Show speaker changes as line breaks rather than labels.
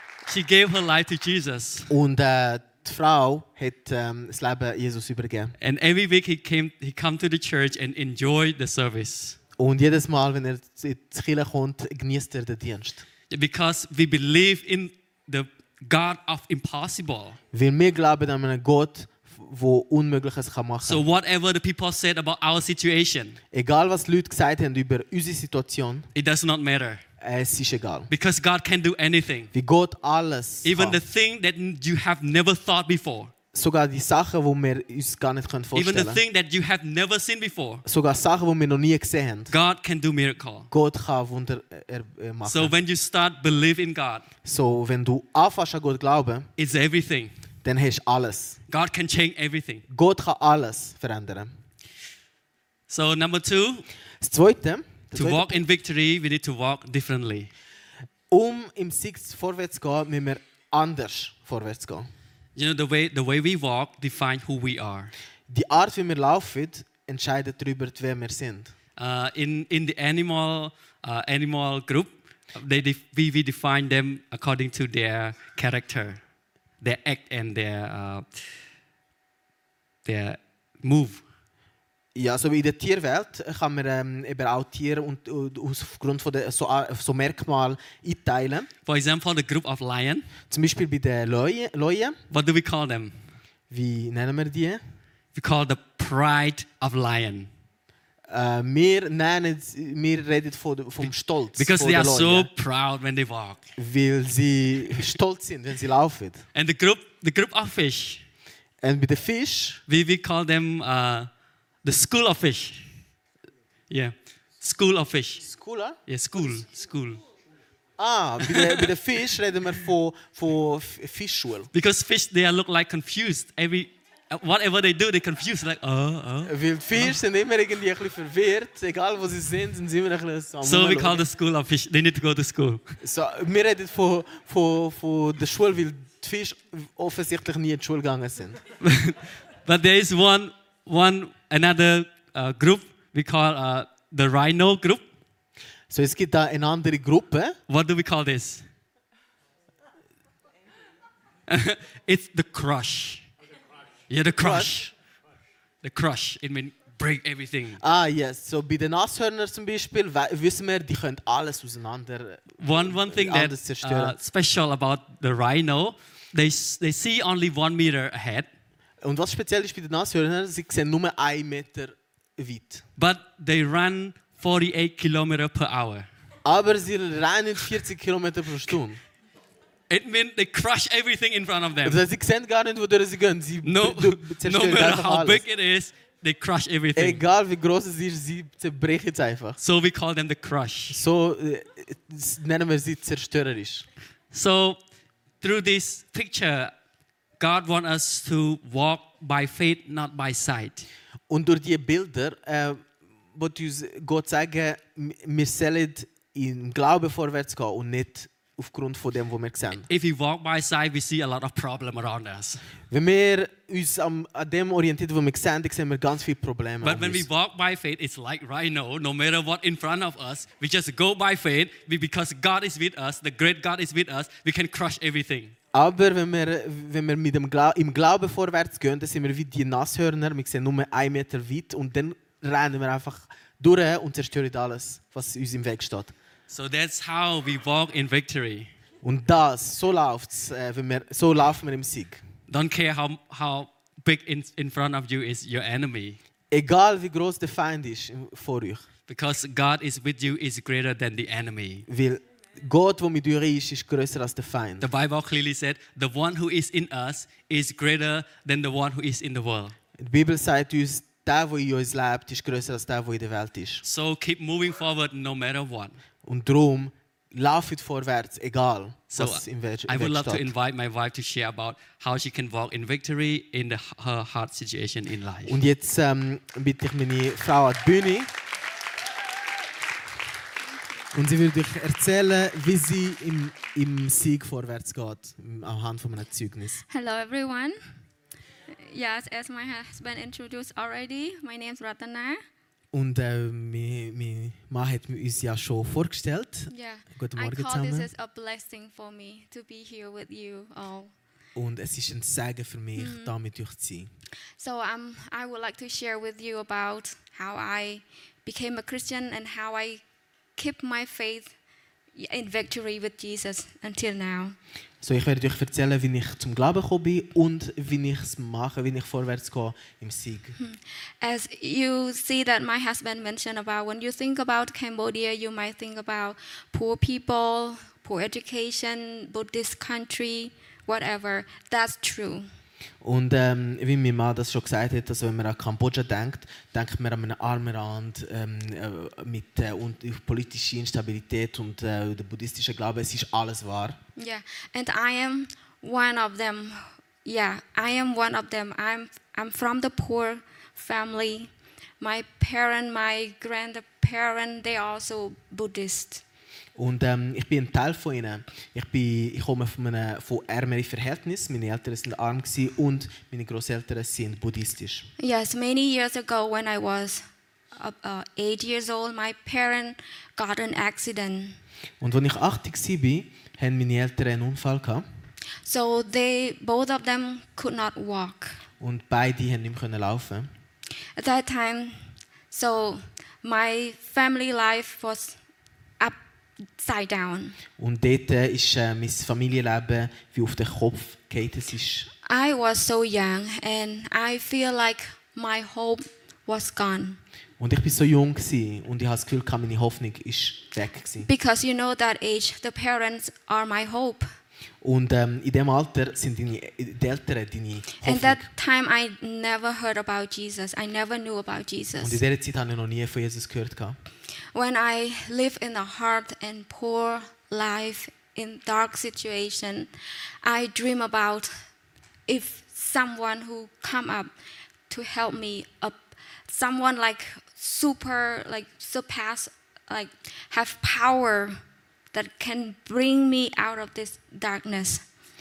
she gave her life to Jesus.
Und äh, die Frau hat ähm, das Leben Jesus übergeben.
And every week he came, he come to the church and enjoyed the service
Und jedes Mal, wenn er zu- in die Kirche kommt, genießt er den Dienst.
because we believe in the God of impossible.
Weil wir glauben an einen Gott, der Unmögliches kann machen
So
kann.
whatever the people said about our situation,
Egal, was die Leute gesagt haben über unsere Situation,
it does not matter
äh, es ist egal.
because God can do anything.
Wie Gott alles
Even the
kann.
thing that you have never thought before,
Sogar die Sachen, die wir uns gar nicht können
even
vorstellen
the
können.
thing that you have never seen before,
Sogar Sachen, die wir noch nie gesehen haben.
God can do miracle.
Gott kann Wunder äh, äh, machen.
So
So,
when you start believe in God,
wenn du anfängst an Gott glauben,
it's everything.
dann hast du alles.
God can change everything.
Gott kann alles verändern.
So number two,
Das Zweite, das
to
Zweite
walk in victory, we need to walk differently.
um im Sieg vorwärts zu gehen, müssen wir anders vorwärts gehen.
You know the way the way we walk defines who we are.
Die Art, wie wir laufen, entscheidet darüber, wer wir sind.
Uh, in in the animal uh, animal group, they def- we, we define them according to their character, their act and their uh, their move.
Ja, so wie in der Tierwelt kann man ähm, eben auch Tiere und, und aus- aufgrund von der, so, äh, so Merkmal einteilen.
For example, the group of lion.
Zum Beispiel bei den Leuen, Leuen
What do we call them?
wie nennen wir die?
We call the pride of lion
Äh, wir, nennen, wir reden von, der- vom Stolz.
because
von
they
der
are so
Leuen,
proud when they walk.
Weil sie stolz sind, wenn sie laufen.
And the group the group of fish,
Und bei den Fisch
we, we call them uh, the school of fish. Yeah, school of fish.
Skula?
Yeah, school, school.
Ah, bei der, bei der Fisch reden wir von, von F- Fischschule.
Because fish, they are look like confused. Every uh, whatever they do, they confused. Like oh, oh.
Weil die Fische sind immer irgendwie ein bisschen verwirrt. Egal wo sie sind, sind sie immer ein bisschen am
So we
Rumschauen.
call the school of fish. They need to go to school.
so, Wir reden von, von, von der Schule, weil die Fische offensichtlich nie in die Schule gegangen sind.
But there is one, one another uh, group we call uh, the rhino group.
So, es gibt da eine andere Gruppe.
What do we call this? it's the crush. Yeah, the crush. The crush. It means break everything.
Ah, yes. So, bei den Nashörnern zum Beispiel we- wissen wir, die können alles auseinander.
One one thing that
Anders zerstören.
uh, special about the rhino, they s- they see only one meter ahead,
Und was speziell ist bei den Nashörnern, sie sehen nur einen Meter weit.
but they run 48 kilometer per hour.
Aber sie rennen 40 Kilometer pro Stunde.
It means they crush everything in front of
Das
them.
heißt, Also, sie sehen gar nicht, wodurch sie gehen. Sie
No,
b- b-
no
zerstören
matter
einfach
how
alles.
big it is, they crush everything.
Egal wie groß es ist, sie zerbrechen es einfach.
So we call them the crush.
So äh, das nennen wir sie zerstörerisch.
So through this picture, God wants us to walk by faith, not by sight.
Und durch die Bilder äh, wird uns Gott sagen, m- wir sollen im Glauben vorwärts gehen und nicht aufgrund von dem, was wir sehen.
If we walk by sight, we see a lot of problem around us.
Wenn wir uns am, an dem orientieren, was wir sehen, dann sehen wir ganz viele Probleme.
But
um
when we
uns.
walk by faith, it's like right now, no matter what in front of us, we just go by faith be- because God is with us, the great God is with us, we can crush everything.
Aber wenn wir, wenn wir mit dem Glau im Glauben vorwärts gehen, dann sind wir wie die Nasshörner. Wir sehen nur einen Meter weit und dann rennen wir einfach durch und zerstören alles, was uns im Weg steht.
So that's how we walk in victory.
Und das, so läuft es, äh, wenn wir- so laufen wir im Sieg.
Don't care how, how big in, in front of you is your enemy,
Egal wie groß der Feind ist im- vor euch.
because God is with you is greater than the enemy.
Weil Gott, der mit euch ist, ist größer als der Feind.
The Bible clearly said, the one who is in us is greater than the one who is in the world.
Die Bibel sagt uns, der, der in uns lebt, ist größer als der, der in der Welt ist.
So keep moving forward no matter what.
Und darum lauft vorwärts, egal
So
was im Weg,
I would
Weg
love to
steht.
invite my wife to share about how she can walk in victory in the, her hard situation in life.
Und jetzt ähm, bitte ich meine Frau an die Bühne. Und sie wird euch erzählen, wie sie im, im Sieg vorwärts geht, im- anhand von einem Zeugnis.
Hello, everyone. Yes, as my husband introduced already, my name is Ratana.
Und äh, mein, mein Mann hat mir uns ja schon vorgestellt.
Yeah.
Guten
I
Morgen
call this
zusammen.
as a blessing for me to be here with you all.
Und es ist ein Segen für mich, da mit euch zu sein.
So um, I would like to share with you about how I became a Christian and how I keep my faith in victory with Jesus until now.
So, ich werde euch erzählen, wie ich zum Glauben gekommen bin und wie ich es mache, wie ich vorwärts gehe im Sieg.
As you see that my husband mentioned about when you think about Cambodia, you might think about poor people, poor education, Buddhist country, whatever. That's true.
Und ähm, wie mein Mann das schon gesagt hat, also wenn man an Kambodscha denkt, denkt man an einen armen Land ähm, äh, mit äh, und politischer Instabilität und äh, der buddhistische Glaube, es ist alles wahr.
Yeah. And I am one of them. Yeah, I am one of them. I'm I'm from the poor family. My parent, my grandparent, they are also Buddhist.
Und ähm, ich bin ein Teil von ihnen. Ich, bin, ich komme von, einem, von ärmeren Verhältnissen. Meine Eltern sind arm gewesen und meine Großeltern sind buddhistisch.
Yes, many years ago when I was uh, uh, eight years old, my parent got an accident.
Und als ich 80 war, hatten meine Eltern einen Unfall. Gehabt
So they, both of them could not walk.
und beide haben nicht mehr laufen.
At that time, so my family life was upside down.
Und dort äh, ist äh, mein Familienleben wie auf den Kopf gefallen. Es ist-
I was so young and I feel like my hope was gone.
Und ich war so jung gewesen, und ich hatte das Gefühl, gehabt, meine Hoffnung ist weg. Gewesen.
Because you know that age, the parents are my hope.
Und ähm, in diesem Alter sind deine, die Eltern deine
And
Hoffnung.
that time I never heard about Jesus. I never knew about
Und
Jesus.
in dieser Zeit habe ich noch nie von Jesus gehört. Gehabt.
When I live in a hard and poor life in dark situation, I dream about if someone who come up to help me up, someone like super, like surpass, like have power that can bring me out of this darkness.